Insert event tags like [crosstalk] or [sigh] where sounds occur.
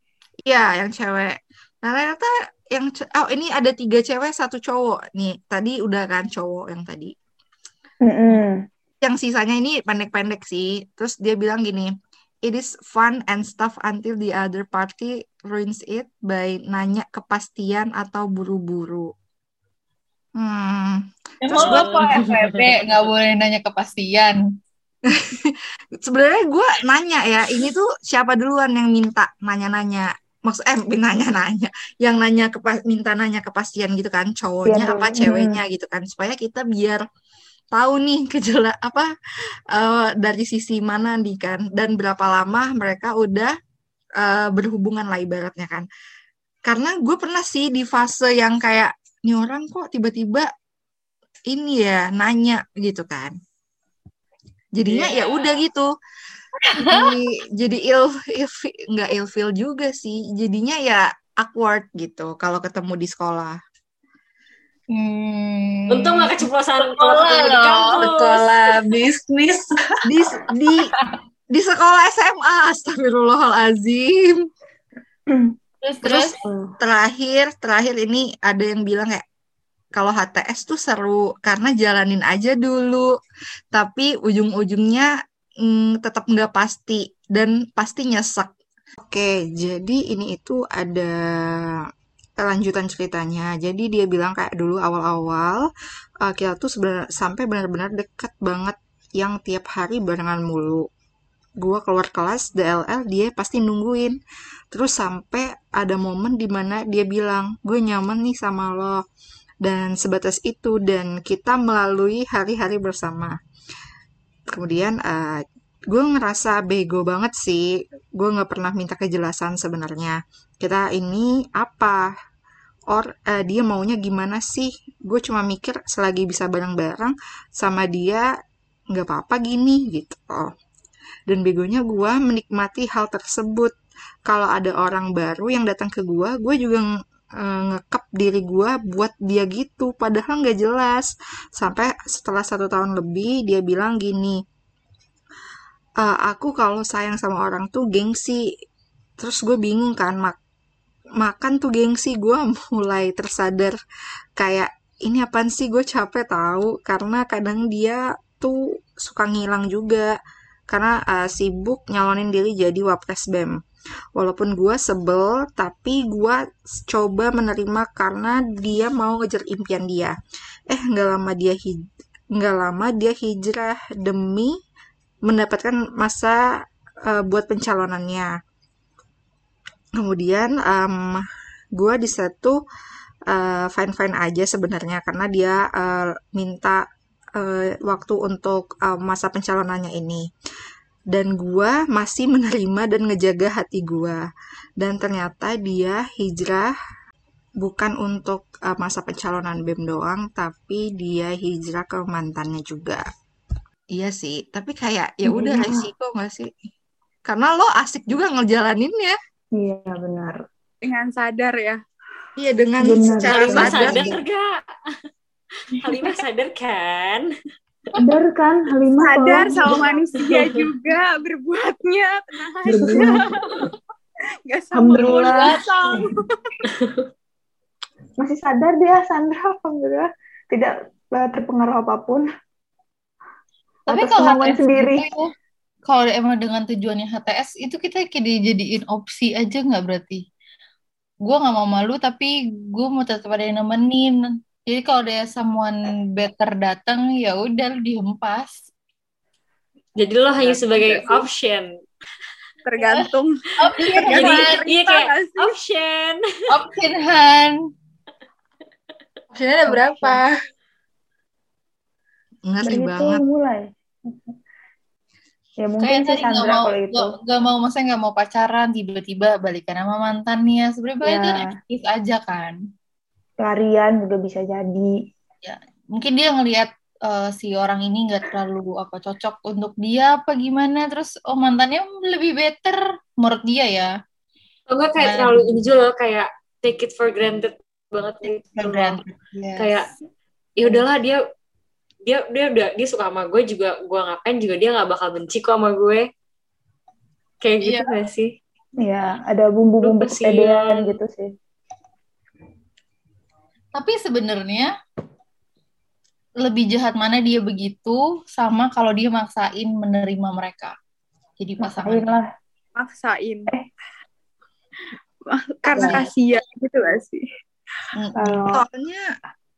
Iya yang cewek. Nah ternyata yang oh ini ada tiga cewek satu cowok nih. Tadi udah kan cowok yang tadi. Mm-mm. yang sisanya ini pendek-pendek sih. Terus dia bilang gini, it is fun and stuff until the other party ruins it by nanya kepastian atau buru-buru. Hmm, Emang Terus lu apa FWB nggak boleh nanya kepastian. [laughs] sebenarnya gue nanya ya, ini tuh siapa duluan yang minta nanya-nanya? Maksud eh nanya-nanya, yang nanya kepa minta nanya kepastian gitu kan, cowoknya Iya, apa ceweknya gitu kan, supaya kita biar tahu nih kejela apa eh, dari sisi mana nih kan. Dan berapa lama mereka udah eh, berhubungan lah ibaratnya kan. Karena gue pernah sih di fase yang kayak nih orang kok tiba-tiba ini ya nanya gitu kan. Jadinya ya udah gitu jadi [laughs] jadi ill, ill nggak ilfeel juga sih. Jadinya ya awkward gitu kalau ketemu di sekolah. Hmm. Untung gak keceplosan kalau Sekolah di kampus. sekolah bisnis. Di di di sekolah SMA astagfirullahalazim. Terus terus terus? terakhir terakhir ini ada yang bilang kayak kalau HTS tuh seru karena jalanin aja dulu. Tapi ujung-ujungnya mm, tetap nggak pasti dan pasti nyesek. Oke jadi ini itu ada lanjutan ceritanya. Jadi dia bilang kayak dulu awal-awal uh, kita tuh sebenarnya sampai benar-benar deket banget yang tiap hari barengan mulu. Gua keluar kelas DLL dia pasti nungguin. Terus sampai ada momen di mana dia bilang gue nyaman nih sama lo. Dan sebatas itu dan kita melalui hari-hari bersama kemudian uh, gue ngerasa bego banget sih. Gue nggak pernah minta kejelasan sebenarnya. Kita ini apa? Or uh, dia maunya gimana sih? Gue cuma mikir selagi bisa bareng-bareng sama dia nggak apa-apa gini gitu. Dan begonya gue menikmati hal tersebut. Kalau ada orang baru yang datang ke gue gue juga eh, ngekep diri gue buat dia gitu. Padahal nggak jelas. Sampai setelah satu tahun lebih dia bilang gini "Eh, aku kalau sayang sama orang tuh gengsi. Terus gue bingung kan mak makan tuh gengsi. Gue [laughs] mulai tersadar kayak ini apaan sih? Gue capek tahu karena kadang dia tuh suka ngilang juga. Karena uh, sibuk nyalonin diri jadi wapres BEM. Walaupun gue sebel, tapi gue coba menerima karena dia mau ngejar impian dia. Eh, nggak lama dia nggak lama dia hijrah demi mendapatkan masa eh, buat pencalonannya. Kemudian em gue di satu fine fine aja sebenarnya karena dia eh, minta eh, waktu untuk eh, masa pencalonannya ini dan gua masih menerima dan ngejaga hati gua dan ternyata dia hijrah bukan untuk uh, masa pencalonan BEM doang tapi dia hijrah ke mantannya juga iya sih tapi kayak ya udah Iya. resiko gak sih karena lo asik juga ngejalaninnya Iya benar. Dengan sadar ya. iya dengan Benar. secara sadar sadar gak? Halimah sadar kan? Sadar kan Halimah Sadar sama manusia [laughs] juga berbuatnya. Tenang aja. Berbuat. Gak sama Alhamdulillah. [laughs] Masih sadar dia Sandra Alhamdulillah tidak eh, terpengaruh apa pun. Tapi Atas kalau HTS sendiri. ya, kalau emang dengan tujuannya HTS itu kita kayak dijadiin opsi aja nggak berarti? Gue nggak mau malu tapi gue mau tetap ada yang nemenin. Jadi kalau ada someone better datang ya udah dihempas. Jadi lo hanya sebagai option. Tergantung. [laughs] Option Jadi Han, iya kayak gak sih? option. [laughs] option Han. Opsinya ada berapa ngerti Begitu banget mulai. Ya mungkin Kayak sih Sandra mau kalau itu. nggak nggak mau masa nggak mau pacaran tiba-tiba balikan sama mantannya. Sebenarnya itu Ya. aktif aja kan. Pelarian juga bisa jadi. mungkin dia ngelihat eh, si orang ini nggak terlalu apa cocok untuk dia apa gimana terus oh mantannya lebih better menurut dia ya Kalau nggak kayak Nah. terlalu ini juga loh, kayak take it for granted banget gitu. For granted. Yes. Kayak ya udahlah dia dia dia udah dia suka sama gue juga gue ngapain juga dia nggak bakal benci kok sama gue. Kayak gitu Iya. gak sih? Ya, ada bumbu-bumbu kepedean gitu sih. Tapi sebenarnya lebih jahat mana dia begitu sama kalau dia maksain menerima mereka jadi Maksain pasangan lah. Maksain. Eh. [laughs] Karena kasihan gitu gak sih? Soalnya